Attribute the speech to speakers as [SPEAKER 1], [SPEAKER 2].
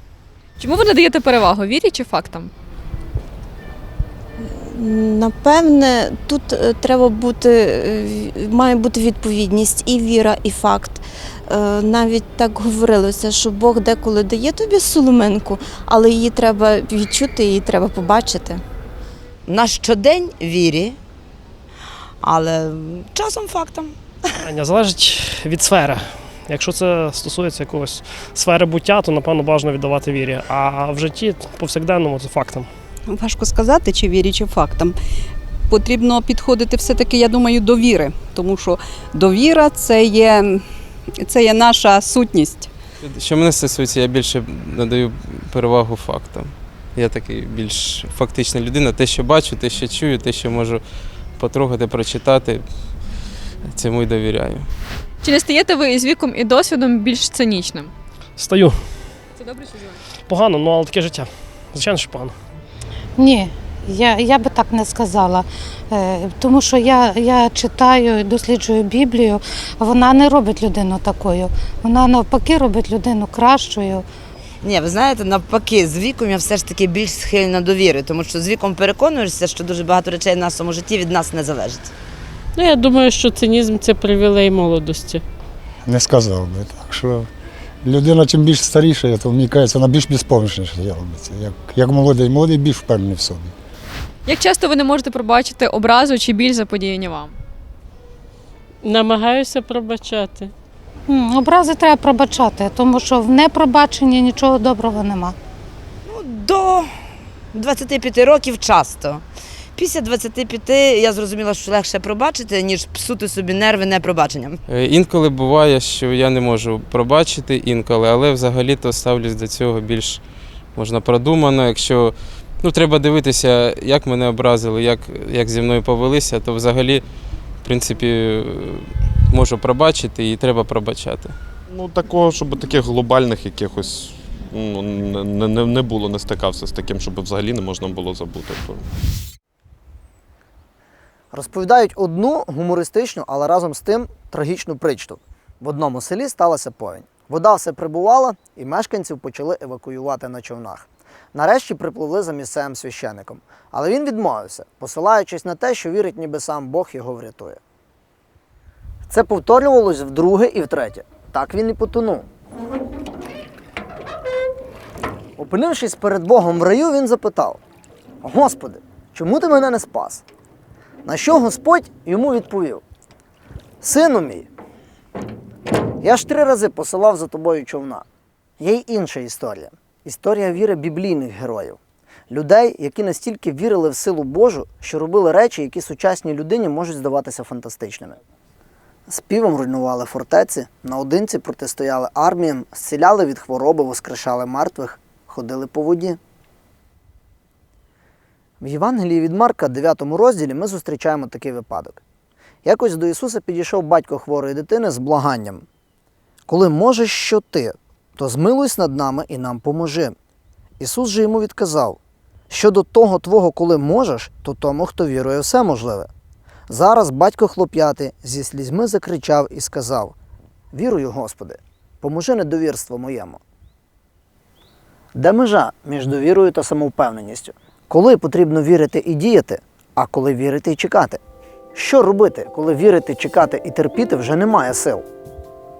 [SPEAKER 1] Чому ви надаєте перевагу вірі чи фактам?
[SPEAKER 2] Напевне, тут е, треба бути, е, має бути відповідність і віра, і факт. Е, Навіть так говорилося, що Бог деколи дає тобі соломинку, але її треба відчути, її треба побачити.
[SPEAKER 3] На щодень вірі, але часом фактам.
[SPEAKER 4] Питання залежить від сфери. Якщо це стосується якогось сфери буття, то напевно бажано віддавати вірі. А в житті повсякденному це фактом.
[SPEAKER 5] Важко сказати, чи вірі, чи фактам. Потрібно підходити все-таки, я думаю, до віри, тому що довіра це є, це є наша сутність.
[SPEAKER 6] Що мене стосується, я більше надаю перевагу фактам. Я такий більш фактична людина. Те, що бачу, те, що чую, те, що можу потрогати, прочитати, цьому й довіряю.
[SPEAKER 1] Чи не стаєте ви із віком і досвідом більш цинічним?
[SPEAKER 4] Стаю.
[SPEAKER 1] Це добре чи зле?
[SPEAKER 4] Погано, ну але таке життя. Звичайно, що погано.
[SPEAKER 7] Ні, я, я би так не сказала. Е, Тому що я, я читаю і досліджую Біблію, вона не робить людину такою. Вона навпаки робить людину кращою.
[SPEAKER 3] Ні, ви знаєте, навпаки, з віком я все ж таки більш схильна до віри, тому що з віком переконуєшся, що дуже багато речей в нашому житті від нас не залежить.
[SPEAKER 8] Ну, я думаю, що цинізм це привілей молодості.
[SPEAKER 9] Не сказав би. Так що людина чим більш старіша, то мені кажеться, вона більш безпомічніша робиться. Як, як молодий, молодий більш впевнений в собі.
[SPEAKER 1] Як часто ви не можете пробачити образу чи біль заподіяні вам?
[SPEAKER 8] Намагаюся пробачати.
[SPEAKER 7] Образи треба пробачати, тому що в непробаченні нічого доброго нема.
[SPEAKER 3] Ну, до 25 років часто. Після 25 я зрозуміла, що легше пробачити, ніж псути собі нерви непробаченням.
[SPEAKER 6] Е, Інколи буває, що я не можу пробачити інколи, але взагалі-то ставлюсь до цього більш можна продумано. Якщо ну, треба дивитися, як мене образили, як, як зі мною повелися, то взагалі, в принципі, можу пробачити і треба пробачати.
[SPEAKER 10] Ну, такого, щоб таких глобальних якихось ну, не, не, не було, не стикався з таким, щоб взагалі не можна було забути.
[SPEAKER 11] Розповідають одну гумористичну, але разом з тим трагічну притчу. В одному селі сталася повінь. Вода все прибувала, і мешканців почали евакуювати на човнах. Нарешті припливли за місцевим священником, але він відмовився, посилаючись на те, що вірить, ніби сам Бог його врятує. Це повторювалось вдруге і втретє. Так він і потонув. Опинившись перед Богом в раю, він запитав: Господи, чому ти мене не спас? На що Господь йому відповів: Сину мій, я ж три рази посилав за тобою човна. Є й інша історія історія віри біблійних героїв. Людей, які настільки вірили в силу Божу, що робили речі, які сучасній людині можуть здаватися фантастичними. Співом руйнували фортеці, наодинці протистояли арміям, зціляли від хвороби, воскрешали мертвих, ходили по воді. В Євангелії від Марка, 9 розділі, ми зустрічаємо такий випадок. Якось до Ісуса підійшов батько хворої дитини з благанням. Коли можеш що ти, то змилуйся над нами і нам поможи. Ісус же йому відказав: щодо того твого, коли можеш, то тому, хто вірує, все можливе. Зараз батько хлоп'яти зі слізьми закричав і сказав: Вірую, Господи, поможи недовірство моєму. Де межа між довірою та самовпевненістю? Коли потрібно вірити і діяти, а коли вірити і чекати? Що робити, коли вірити, чекати і терпіти вже немає сил?